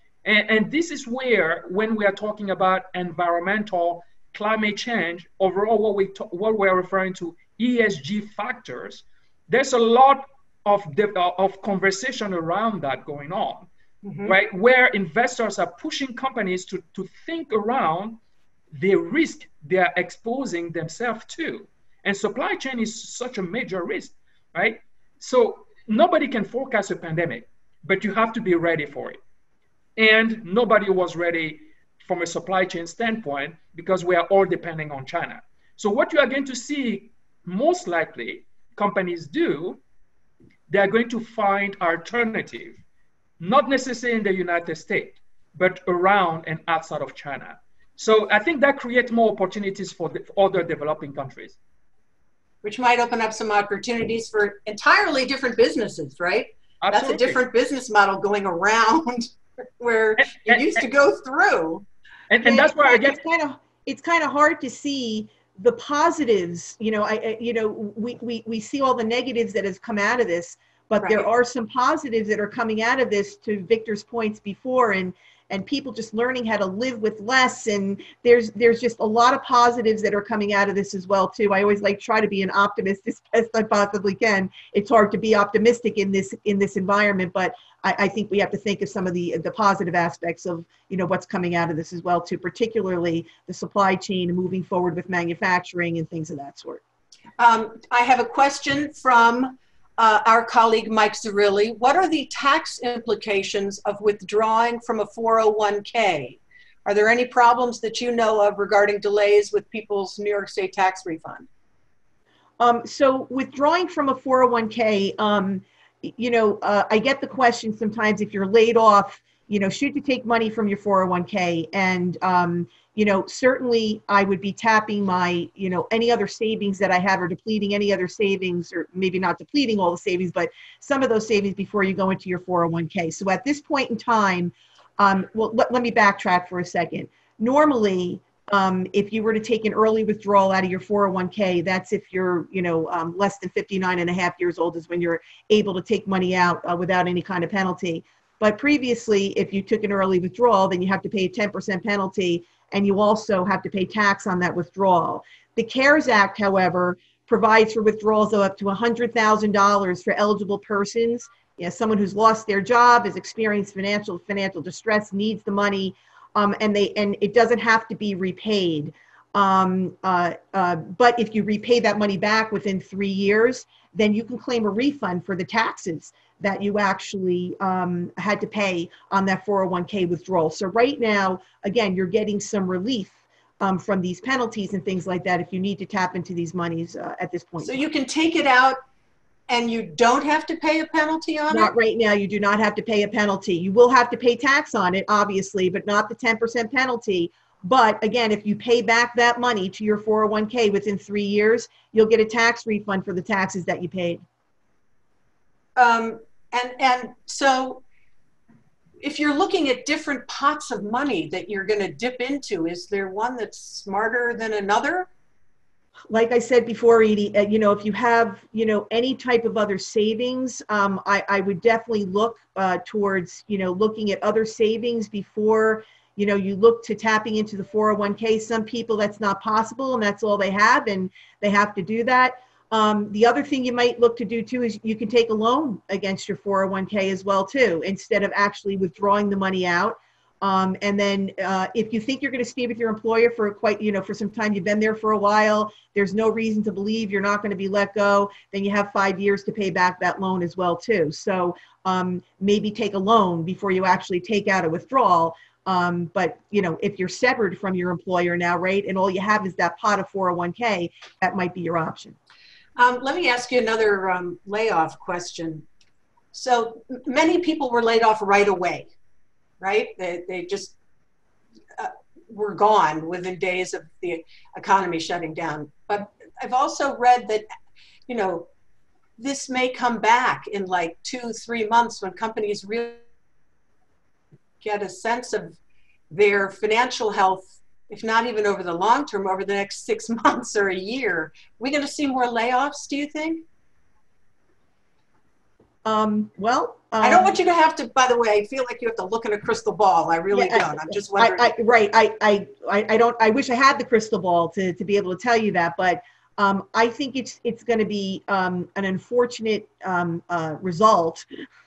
And, and this is where, when we are talking about environmental climate change, overall, what, we what we're referring to ESG factors, there's a lot of, of conversation around that going on mm-hmm. right? Where investors are pushing companies to, to think around the risk they are exposing themselves to. And supply chain is such a major risk, right? So nobody can forecast a pandemic, but you have to be ready for it. And nobody was ready from a supply chain standpoint because we are all depending on China. So what you are going to see most likely companies do, they are going to find alternative not necessarily in the United States, but around and outside of China. So I think that creates more opportunities for, the, for other developing countries. Which might open up some opportunities for entirely different businesses, right? Absolutely. That's a different business model going around where and, it and, used and, to go through. And, and that's where I guess kind of it's kind of hard to see the positives. You know, I, I you know we, we we see all the negatives that has come out of this, but right. there are some positives that are coming out of this to victor's points before and and people just learning how to live with less and there's there's just a lot of positives that are coming out of this as well too. I always like try to be an optimist as best i possibly can. It's hard to be optimistic in this in this environment but I, I think we have to think of some of the the positive aspects of you know what's coming out of this as well too particularly the supply chain moving forward with manufacturing and things of that sort. Um, i have a question from uh, our colleague Mike Zerilli, what are the tax implications of withdrawing from a 401k? Are there any problems that you know of regarding delays with people's New York State tax refund? Um, so withdrawing from a 401k, um, you know, uh, I get the question sometimes if you're laid off, you know, should you take money from your 401k? And um, you know, certainly I would be tapping my, you know, any other savings that I have or depleting any other savings, or maybe not depleting all the savings, but some of those savings before you go into your 401k. So at this point in time, um, well, let, let me backtrack for a second. Normally, um, if you were to take an early withdrawal out of your 401k, that's if you're, you know, um, less than 59 and a half years old is when you're able to take money out uh, without any kind of penalty. But previously, if you took an early withdrawal, then you have to pay a 10% penalty and you also have to pay tax on that withdrawal. The CARES Act, however, provides for withdrawals of up to $100,000 for eligible persons. You know, someone who's lost their job, has experienced financial financial distress, needs the money, um, and they and it doesn't have to be repaid. Um, uh, uh, but if you repay that money back within three years, then you can claim a refund for the taxes that you actually um, had to pay on that 401k withdrawal. So right now, again, you're getting some relief um, from these penalties and things like that if you need to tap into these monies uh, at this point. So you can take it out and you don't have to pay a penalty on not it? Not right now. You do not have to pay a penalty. You will have to pay tax on it, obviously, but not the 10% penalty. But again, if you pay back that money to your 401k within three years, you'll get a tax refund for the taxes that you paid. Um, and and so if you're looking at different pots of money that you're going to dip into is there one that's smarter than another? Like i said before edie uh, you know if you have you know any type of other savings um, I, I would definitely look uh, towards you know looking at other savings before you know you look to tapping into the 401k some people that's not possible and that's all they have and they have to do that um, the other thing you might look to do too is you can take a loan against your 401k as well too, instead of actually withdrawing the money out. Um, and then uh, if you think you're going to stay with your employer for quite, you know, for some time, you've been there for a while, there's no reason to believe you're not going to be let go, then you have five years to pay back that loan as well too. So um, maybe take a loan before you actually take out a withdrawal. Um, but you know, if you're severed from your employer now, right, and all you have is that pot of 401k, that might be your option. Um, let me ask you another um, layoff question. So many people were laid off right away, right? They, they just uh, were gone within days of the economy shutting down. But I've also read that, you know, this may come back in like two, three months when companies really get a sense of their financial health, if not even over the long term, over the next six months or a year? Are we going to see more layoffs, do you think? Um, well, um, I don't want you to have to, by the way, I feel like you have to look in a crystal ball. I really Yeah, don't. I'm just wondering. I, I, right. I, I, I I don't, I wish I had the crystal ball to, to be able to tell you that, but um, I think it's, it's going to be um, an unfortunate um, uh, result